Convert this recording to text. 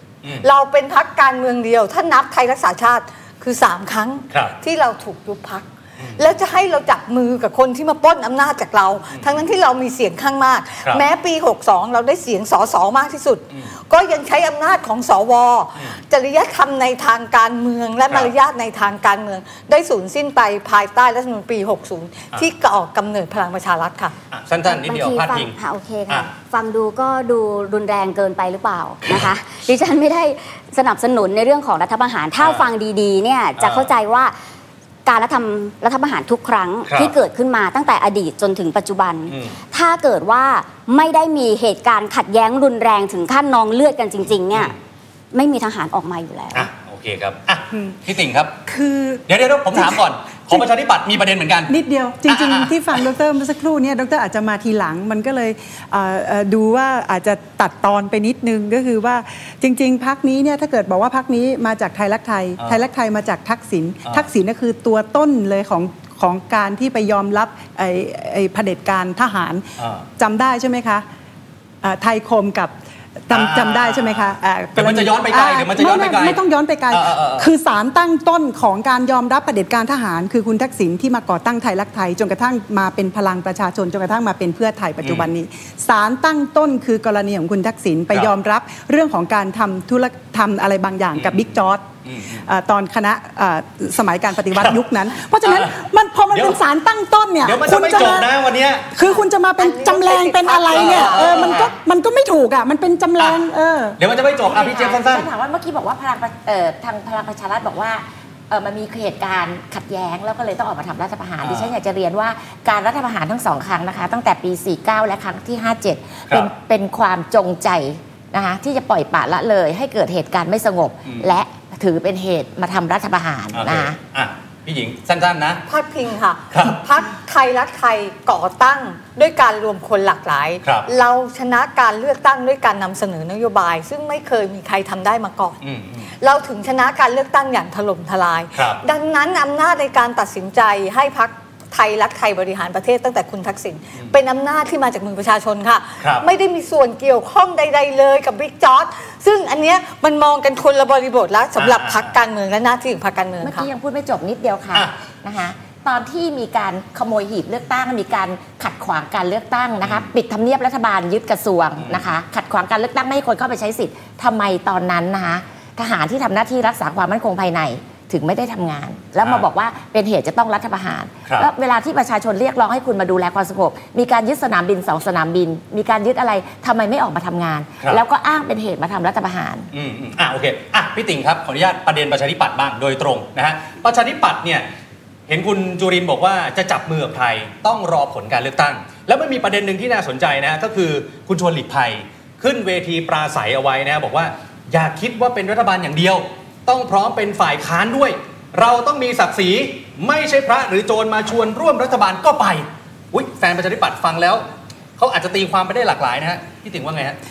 อืม เราเป็นพรรคการเมืองเดียว ถ้านับไทยรักษาชาติคือ 3 ครั้ง ครับ ที่เราถูกยุบพรรคแล้วจะให้เราจับมือกับคนที่มาปล้นอำนาจจากเรา ทั้งนั้นที่เรามีเสียงข้างมาก ครับ แม้ปี 62 เราได้เสียงสอสอมากที่สุด ก็ยังใช้อำนาจของสว จริยธรรมในทางการเมืองและ ครับ มารยาทในทางการเมือง ได้สูญสิ้นไปภายใต้รัฐธรรมนูญปี อ่า 60 ที่ก่อกำเนิดพลังประชารัฐค่ะ อ่ะสั้นๆนิดเดียวพลาด บาง พิ ที ง ฟัค่ะโอเค อ่ะ ค่ะ ฟังดูก็ดูรุนแรงเกินไปหรือเปล่านะคะ ดิฉันไม่ได้สนับสนุนในเรื่องของรัฐประหาร ถ้า อ่า ฟังดีๆเนี่ยจะ อ่า เข้าใจว่าการรัฐทำรัฐประหารทุกครั้ง ครับ ที่เกิดขึ้นมาตั้งแต่อดีตจนถึงปัจจุบัน อืม ถ้าเกิดว่าไม่ได้มีเหตุการณ์ขัดแย้งรุนแรงถึงขั้นนองเลือดกันจริง ๆ เนี่ย อื ไม่มีทหารออกมาอยู่แล้ว อ่ะโอเคครับอ่ะพี่ติ่งครับ คือ เดี๋ยวเดี๋ยวผมถามก่อนของประชาธิปัตย์มีประเด็นเหมือนกัน นิดเดียวจริง อ่ะ ๆ ที่ฟังดรเมื่อสักครู่เนี่ยดรอาจจะมาทีหลังมันก็เลยเอ่อเอ่อดูว่าอาจจะตัดตอนไปนิดนึงก็คือว่าจริง ๆ พักนี้เนี่ยถ้าเกิดบอกว่าพักนี้มาจากไทยรักไทย อ่า ไทยรักไทยมาจากทักษิณ อ่า ทักษิณก็คือตัวต้นเลยของของการที่ไปยอมรับไอ้ไอ้เผด็จการทหาร อ่า จำได้ใช่ไหมคะอ่าไทยคมกับ อ่า จำจำได้ใช่ไหมคะอ่า เดี๋ยวมันจะย้อนไปไกลเดี๋ยวมันจะย้อนไปไกล ม่ม่ไม่ต้องย้อนไปไกล อ่าอ่าอ่า คือสารตั้งต้นของการยอมรับประเผด็จการทหาร คือคุณทักษิณที่มาก่อตั้งไทยรักไทย จนกระทั่งมาเป็นพลังประชาชนจนกระทั่งมาเป็นเพื่อไทยปัจจุบันนี้สารตั้งต้นคือกรณีของคุณทักษิณไป ครับ ยอมรับเรื่องของการทำธุรทำอะไรบางอย่างกับบิ๊กจอร์ด อืม เอ่อตอนคณะเอ่อสมัยการปฏิวั ค ติ รับ ยุคนั้น เพราะฉะนั้น เออ มันพอมัน เดี๋ยว เป็นสารตั้งต้นเนี่ย เดี๋ยวมันจะไม่จบนะวันเนี้ย คือคุณจะมาเป็นจำแรงเป็นอะไรเนี่ยเออมันก็มันก็ไม่ถูกอ่ะมันเป็นจำแรงเออ เดี๋ยวมันจะไม่จบอ่ะพี่เจมส์สั้น ฉัถามว่าเมื่อกี้บอกว่าพลังประเอ่อทางพลังประชารัฐบอกว่าเอ่อมันมีเหตุการณ์ขัดแย้งแล้วก็เลยต้องออกมาทำรัฐประหาร อ่า ดิฉันอยากจะเรียนว่าการรัฐประหารทั้งสองครั้งนะคะ ตั้งแต่ปี 49 และครั้งที่ 57 ครั เป็น บ เป็นความจงใจนะคะที่จะปล่อยปละละเลย ให้เกิดเหตุการณ์ไม่สงบ อืม และถือเป็นเหตุมาทำรัฐประหาร ๆโอเค นะคะ อ่ะพี่หญิงสั้นๆนะ พาดพิงค่ะ ครับ พักไทยรักไทยก่อตั้งด้วยการรวมคนหลากหลาย ครับ เราชนะการเลือกตั้งด้วยการนำเสนอนโยบาย ซึ่งไม่เคยมีใครทำได้มาก่อน อืมอืม เราถึงชนะการเลือกตั้งอย่างถล่มทลาย ครับ ดังนั้นอำนาจในการตัดสินใจให้พักไทยรักไทยบริหารประเทศตั้งแต่คุณทักษิณเป็นอำนาจที่มาจากมือประชาชนค่ะ ครับ ไม่ได้มีส่วนเกี่ยวข้องใด ๆ เลยกับบิ๊กจ๊อดซึ่งอันเนี้ยมันมองกันคนละบริบทแล้วสำหรับ อ่า พักการเมืองและหน้าที่ของพักการเมือง เมื่อ ค่ะ กี้ยังพูดไม่จบนิดเดียวค่ะ อ่ะ นะคะตอนที่มีการขโมยหีบเลือกตั้ง มีการขัดขวางการเลือกตั้งนะคะปิดทำเนียบรัฐบาลยึดกระทรวงนะคะขัดขวางการเลือกตั้งไม่ให้คนเข้าไปใช้สิทธิ์ทำไมตอนนั้นนะคะทหารที่ทำหน้าที่รักษาความมั่นคงภายในถึงไม่ได้ทำงาน แล้วมา อ่ะ บอกว่าเป็นเหตุจะต้องรัฐประหาร ครับ แล้วเวลาที่ประชาชนเรียกร้องให้คุณมาดูแลความสงบมีการยึดสนามบินสองสนามบิน มีการยึดอะไรทำไมไม่ออกมาทำงาน ครับ แล้วก็อ้างเป็นเหตุมาทำรัฐประหาร อืมอืมอ่ะโอเคอ่ะพี่ติ่งครับขออนุญาตประเด็นประชาธิปัตย์บ้างโดยตรงนะฮะประชาธิปัตย์เนี่ยเห็นคุณจุรินทร์บอกว่าจะจับมือกับไทยต้องรอผลการเลือกตั้ง แล้วมันมีประเด็นหนึ่งที่น่าสนใจนะฮะก็คือคุณชวนหลีกภัย ขึ้นเวทีปราศัยเอาไว้นะฮะบอกว่าอย่าคิดว่าเป็นรัฐบาลอย่างเดียว ต้องพร้อมเป็นฝ่ายค้านด้วย เราต้องมีศักดิ์ศรีไม่ใช่พระหรือโจรมาชวนร่วมรัฐบาลก็ไปอุ้ยแฟนประชาธิปัตย์ฟังแล้วเขาอาจจะตีความไปได้หลากหลายนะฮะพี่ติ่งว่าไงฮะ